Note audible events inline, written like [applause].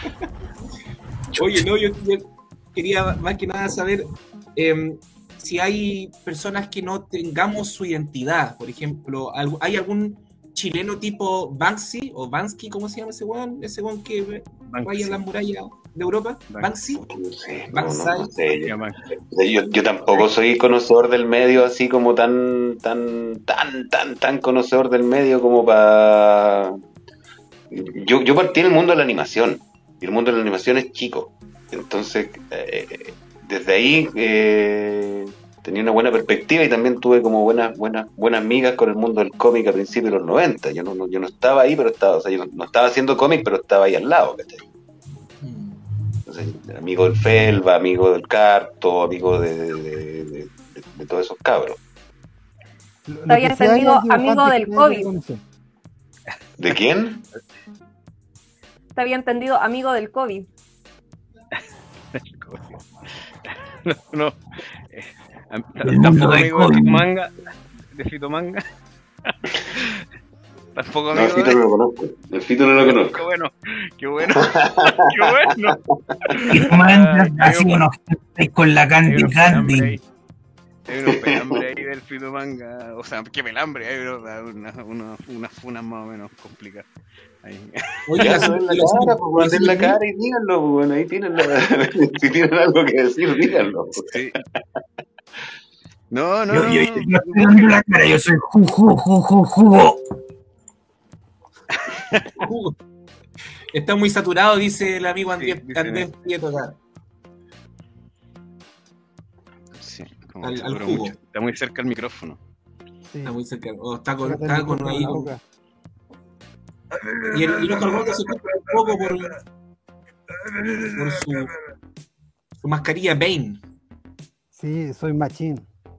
Oye, no, yo, yo quería más que nada saber em, si hay personas que no tengamos su identidad. Por ejemplo, ¿hay algún chileno tipo Banksy o Bansky, ¿cómo se llama ese weón? Ese weón que vaya a las murallas de Europa. Banksy. Yo tampoco soy conocedor del medio así como tan, tan, tan, tan, tan conocedor del medio como para... Yo, yo partí en el mundo de la animación y el mundo de la animación es chico. Entonces, eh, desde ahí eh, tenía una buena perspectiva y también tuve como buenas, buenas, buenas migas con el mundo del cómic a principios de los 90. Yo no, no- yo no estaba ahí, pero estaba, o sea, yo no, estaba haciendo cómic, pero estaba ahí al lado, ¿cachai? Entonces, amigo del Felva, amigo del Carto, amigo de, de, de- de- de todos esos cabros. Había entendido amigo del COVID. ¿De quién? Te había entendido amigo del COVID. [laughs] No, no. Eh, tampoco amigo de. Fito Manga. De Fito Manga. [laughs] Tampoco No, amigo Fito de... no lo conozco. El Fito no lo Qué conozco. bueno, qué bueno, [laughs] qué bueno. Y manda Ah, con la Candy. Hay unos pelambre ahí del Fito Manga. O sea, qué pelambre, hay unas una, unas funas más o menos complicadas. Ahí. Oye, la- cara, pues, den la cara y díganlo, pues, bueno, ahí tienen la- [laughs] si tienen algo que decir, díganlo. pues. Sí. No, no, Yo, no. yo, no, la cara, yo soy ju, ju, ju, ju, jugo. Jugo. Está muy saturado, dice el amigo Andrés, Sí, dice- Andrés Prieto acá. Como Al- jugo. mucho. Está muy cerca el micrófono. Sí. Está muy cerca. O está con, el está con ahí. boca. Y el, y los carbones se ocupan un poco por, por su, su mascarilla Bane. Sí, soy machín.